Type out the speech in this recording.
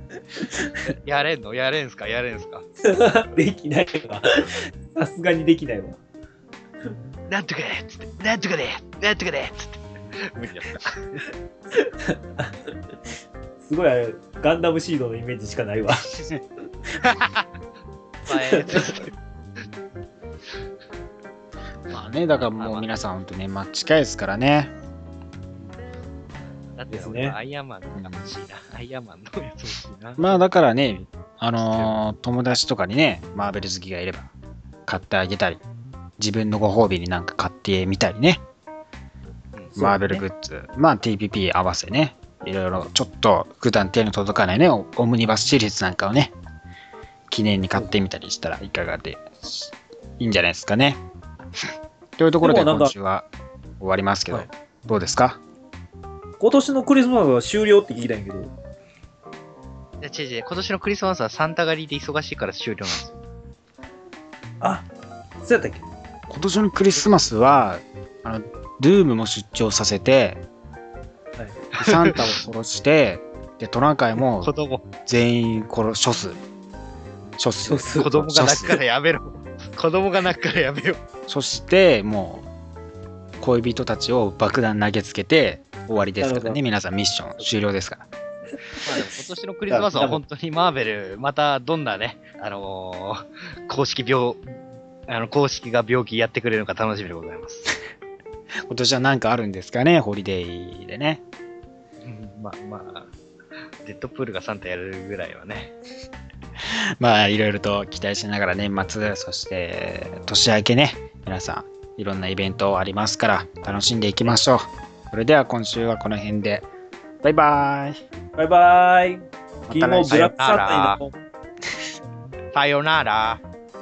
やれんのやれんすかやれんすかう。 できないわ。さすがにできないわ。なんとかでっつって、なんとかでなんとかでっつって。無理だった。すごいあれ、ガンダムシードのイメージしかないわ。 前つって まあね、だからもう皆さん、本当年末近いですからね。だってですね俺アイアンマンの欲しいな。アイアンマンのやつ欲しいな。まあだからね、あのー友達とかにね、マーベル好きがいれば、買ってあげたり、自分のご褒美になんか買ってみたりね、うんマーベルグッズ、まあ TPP 合わせね、いろいろちょっと普段手の届かないね、オオムニバスシリーズなんかをね、記念に買ってみたりしたらいかがで、いいんじゃないですかね。 というところででもなんか今週は終わりますけどはい、どうですか今年のクリスマスは終了って聞きたいんやけど。いや違う違う、今年のクリスマスはサンタ狩りで忙しいから終了なんですよ。あ、そうやったっけ今年のクリスマスは、あの、ドゥームも出張させて、はいサンタを殺して、で、トナカイ も子供、全員殺処す。処す。そうそう 子供が泣くか処らやめろ。子供が泣くからやめよう。すそして、もう、恋人たちを爆弾投げつけて、終わりですかなるらほどね、皆さんミッション終了ですから。 まあでも今年のクリスマスは本当にマーベル、またどんなね、あのー公式病、あの公式が病気やってくれるのか楽しみでございます。今年は何かあるんですかね、ホリデーでね。うんまあまあ、デッドプールがサンタやるぐらいはね。まあ、いろいろと期待しながら年末、そして年明けね、皆さん、いろんなイベントありますから、楽しんでいきましょう。それでは今週はこの辺で、バイバーイ。バイバイ。また来週昨日ブラックサンタになったさよなら。